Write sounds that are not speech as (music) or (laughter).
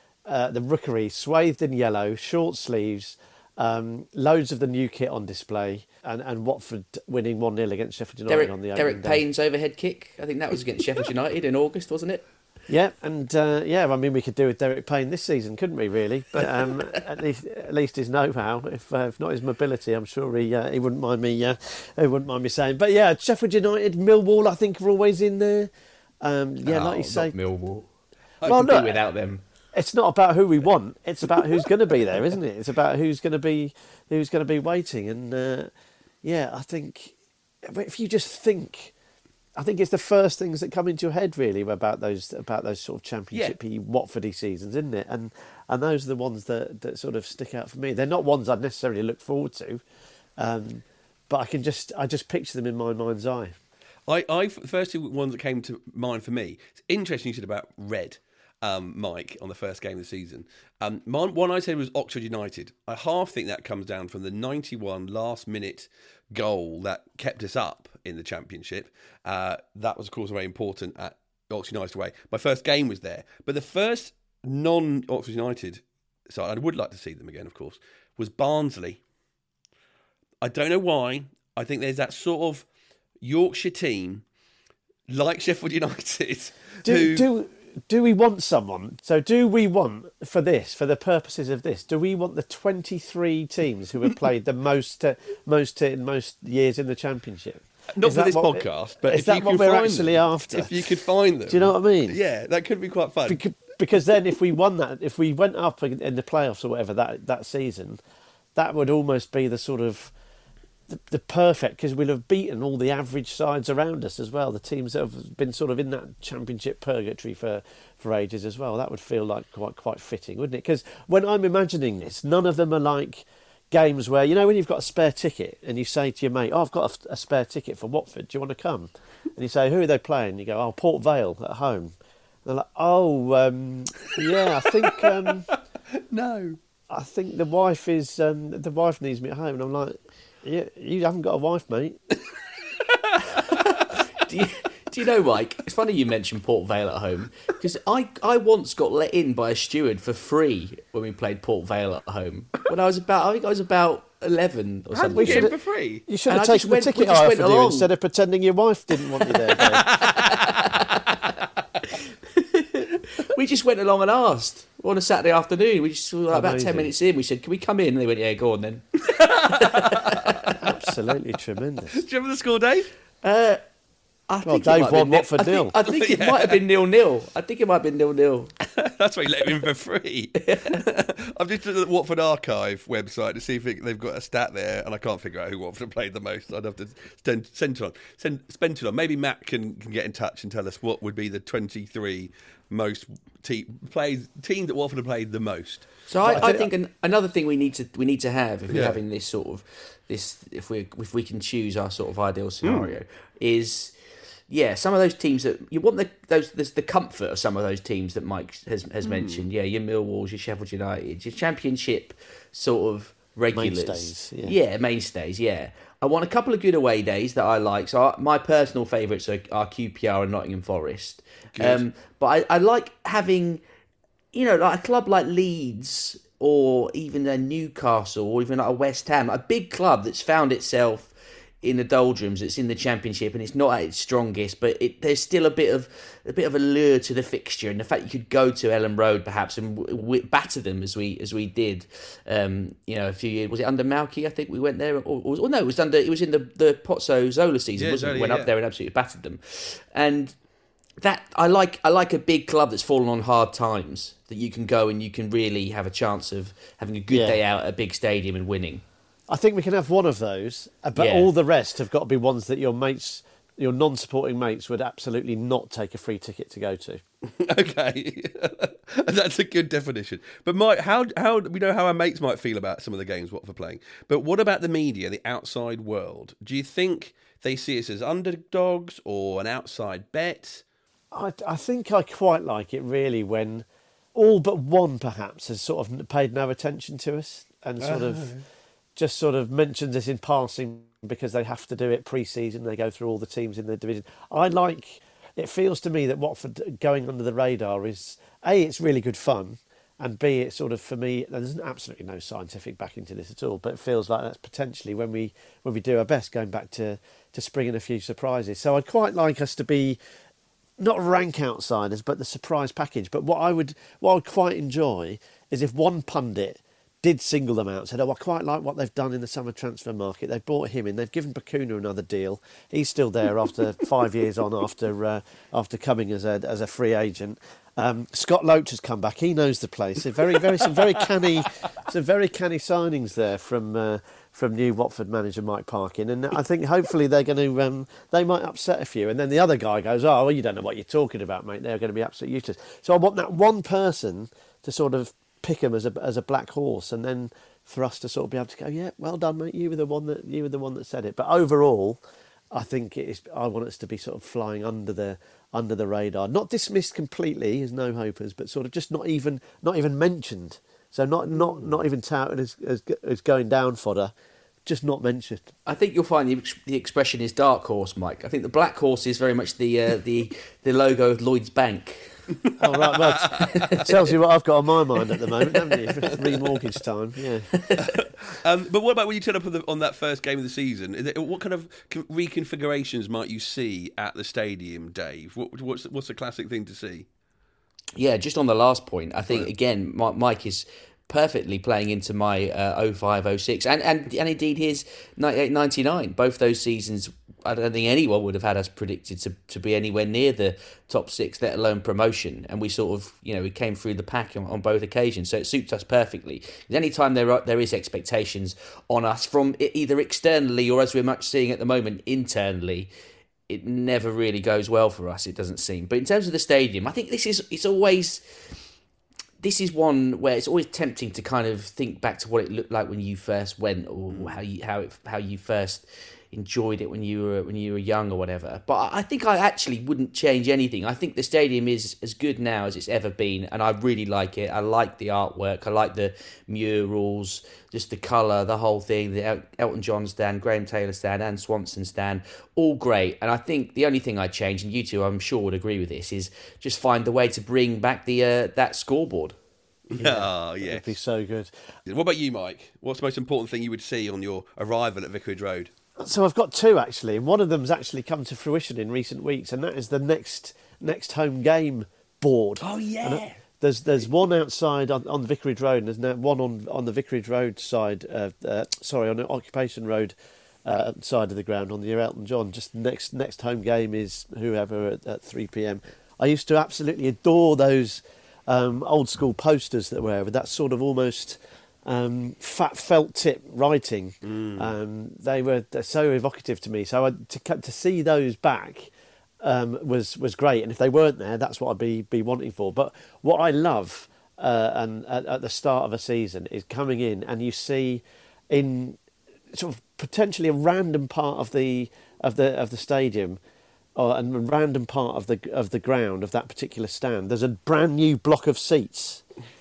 uh, the Rookery swathed in yellow, short sleeves, um, loads of the new kit on display, and, and Watford winning 1 0 against Sheffield United Derek, on the Derek Payne's day. overhead kick. I think that was against Sheffield (laughs) United in August, wasn't it? Yeah, and uh, yeah, I mean, we could do with Derek Payne this season, couldn't we? Really, but um, (laughs) at least at least his know-how, if uh, if not his mobility, I'm sure he uh, he wouldn't mind me uh, he wouldn't mind me saying. But yeah, Sheffield United, Millwall, I think are always in there. Um, yeah, like you say, Millwall. I well, look, without them it's not about who we want. It's about who's going to be there, isn't it? It's about who's going to be who's going to be waiting. And uh, yeah, I think if you just think, I think it's the first things that come into your head really about those about those sort of championshipy yeah. Watfordy seasons, isn't it? And and those are the ones that that sort of stick out for me. They're not ones I'd necessarily look forward to, um, but I can just I just picture them in my mind's eye. I, I the first two ones that came to mind for me. It's interesting you said about red um, Mike on the first game of the season. Um, one I said was Oxford United. I half think that comes down from the 91 last minute goal that kept us up in the championship. Uh, that was, of course, very important at Oxford United away. My first game was there, but the first non Oxford United side, I would like to see them again, of course, was Barnsley. I don't know why. I think there's that sort of Yorkshire team, like Sheffield (laughs) United, Do, who do do we want someone? So do we want for this, for the purposes of this, do we want the twenty-three teams who have played the most, uh, most in most years in the championship? not Is for this what- podcast, but is if that you what could we're find actually them, after? if you could find them, Do you know what I mean? Yeah, that could be quite fun. Beca- because then if we won that, if we went up in the playoffs or whatever that that season, that would almost be the sort of the, the perfect because we'll have beaten all the average sides around us as well. The teams that have been sort of in that championship purgatory for, for ages as well. That would feel like quite quite fitting, wouldn't it? Because when I'm imagining this, none of them are like games where you know when you've got a spare ticket and you say to your mate, "Oh, I've got a, a spare ticket for Watford. Do you want to come?" And you say, "Who are they playing?" You go, "Oh, Port Vale at home." They're like, "Oh, um, yeah, I think." Um, (laughs) no. I think the wife is um, the wife needs me at home, and I'm like, yeah, you haven't got a wife, mate. (laughs) do you, do you know, Mike? It's funny you mentioned Port Vale at home because I, I once got let in by a steward for free when we played Port Vale at home. When I was about, I think I was about eleven or How something. we in should've- for free? You should And have I taken the we ticket just I went you instead of pretending your wife didn't want you there. (laughs) Dave. We just went along and asked on a Saturday afternoon. We just were like about ten minutes in. We said, "Can we come in?" And they went, "Yeah, go on then." (laughs) Absolutely tremendous. Do you remember the score, Dave? Uh, I Well, think it Dave might have won been nil- Watford I think, nil. I think (laughs) it might have been nil nil. I think it might have been nil nil. (laughs) That's why you let him in for free. (laughs) I've just looked at the Watford Archive website to see if it, they've got a stat there, and I can't figure out who Watford played the most. I'd have to send, send it on. Send, spend it on. Maybe Matt can, can get in touch and tell us what would be the 23 most te- plays, teams that Watford have played the most. So I, I think an, another thing we need to we need to have if we're Yeah. having this sort of this if we if we can choose our sort of ideal scenario hmm. is yeah some of those teams that you want the those the, the comfort of some of those teams that Mike has has Hmm. mentioned. Yeah your Millwalls your Sheffield United your Championship sort of regulars. Mainstays, yeah. yeah mainstays yeah. I want a couple of good away days that I like. So I, my personal favourites are, are QPR and Nottingham Forest. Um, but I, I like having you know, like a club like Leeds or even a Newcastle or even like a West Ham, a big club that's found itself in the doldrums, it's in the championship and it's not at its strongest, but it, there's still a bit of a bit of allure to the fixture and the fact you could go to Elland Road perhaps and w- w- batter them as we as we did, um, you know, a few years was it under Malky? I think we went there, or, or, or no, it was under it was in the the Pozzo Zola season, Yeah, wasn't it? Zola, Went yeah. up there and absolutely battered them, and that I like I like a big club that's fallen on hard times that you can go and you can really have a chance of having a good Yeah. day out at a big stadium and winning. I think we can have one of those, uh, but Yeah. all the rest have got to be ones that your mates, your non-supporting mates, would absolutely not take a free ticket to go to. (laughs) Okay, (laughs) that's a good definition. But Mike, how how we know how our mates might feel about some of the games Watford playing. But what about the media, the outside world? Do you think they see us as underdogs or an outside bet? I, I think I quite like it really when all but one perhaps has sort of paid no attention to us and sort of just sort of mentions this in passing because they have to do it pre-season. They go through all the teams in the division. I like. It feels to me that Watford going under the radar is a. It's really good fun, and b. It's sort of for me. There's absolutely no scientific backing to this at all, but it feels like that's potentially when we when we do our best going back to to spring in a few surprises. So I'd quite like us to be not rank outsiders, but the surprise package. But what I would, what I would quite enjoy is if one pundit did single them out, said, "Oh, I quite like what they've done in the summer transfer market. They've brought him in. They've given Bakuna another deal. He's still there after (laughs) five years on after uh, after coming as a as a free agent." Um, Scott Loach has come back. He knows the place. A very, very, some very canny, some very canny signings there from uh, from new Watford manager Mike Parkin, and I think hopefully they're going to um, they might upset a few. And then the other guy goes, "Oh, well, you don't know what you're talking about, mate. They're going to be absolutely useless." So I want that one person to sort of pick him as a as a black horse, and then for us to sort of be able to go, "Yeah, well done, mate. You were the one that you were the one that said it." But overall, I think it is. I want us to be sort of flying under the under the radar, not dismissed completely as no hopers, but sort of just not even not even mentioned. So not not not even touted as as, as going down fodder, just not mentioned. I think you'll find the, the expression is dark horse, Mike. I think the black horse is very much the uh, the the logo of Lloyd's Bank. (laughs) Oh right, well, it tells you what I've got on my mind at the moment, haven't you? (laughs) Remortgage time, yeah. (laughs) Um, but what about when you turn up on, the, on that first game of the season? Is it, what kind of reconfigurations might you see at the stadium, Dave? What, what's what's a classic thing to see? Yeah, just on the last point, I think again, Mike is perfectly playing into my uh, 05, 06, and, and, and indeed his 98, 99. Both those seasons, I don't think anyone would have had us predicted to, to be anywhere near the top six, let alone promotion. And we sort of, you know, we came through the pack on, on both occasions, so it suits us perfectly. Anytime there are, there is expectations on us from either externally or as we're much seeing at the moment internally, it never really goes well for us. It doesn't seem. But in terms of the stadium, I think this is it's always this is one where it's always tempting to kind of think back to what it looked like when you first went, or how you how it how you first enjoyed it when you were when you were young or whatever. But I I think I actually wouldn't change anything. I think the stadium is as good now as it's ever been, and I really like it. I like the artwork. I like the murals, just the colour, the whole thing. The El- Elton John stand, Graham Taylor stand, and Swanson stand, all great. And I think the only thing I'd change, and you two I'm sure would agree with this, is just find the way to bring back the uh, that scoreboard. Oh, yeah. It'd be so good. What about you, Mike? What's the most important thing you would see on your arrival at Vicarage Road? So I've got two actually, and one of them's actually come to fruition in recent weeks, and that is the next next home game board. Oh, yeah. There's there's one outside on, on the Vicarage Road, and there's now one on, on the Vicarage Road side. Uh, uh, sorry, on the Occupation Road uh, side of the ground on the Elton John. Just next next home game is whoever at, at three p.m. I used to absolutely adore those um, old school posters that were with that sort of almost um, fat felt tip writing. Um, they were so evocative to me. So I, to to see those back um, was was great. And if they weren't there, that's what I'd be be wanting for. But what I love uh, and at, at the start of a season is coming in and you see in sort of potentially a random part of the of the of the stadium or a random part of the of the ground of that particular stand. There's a brand new block of seats,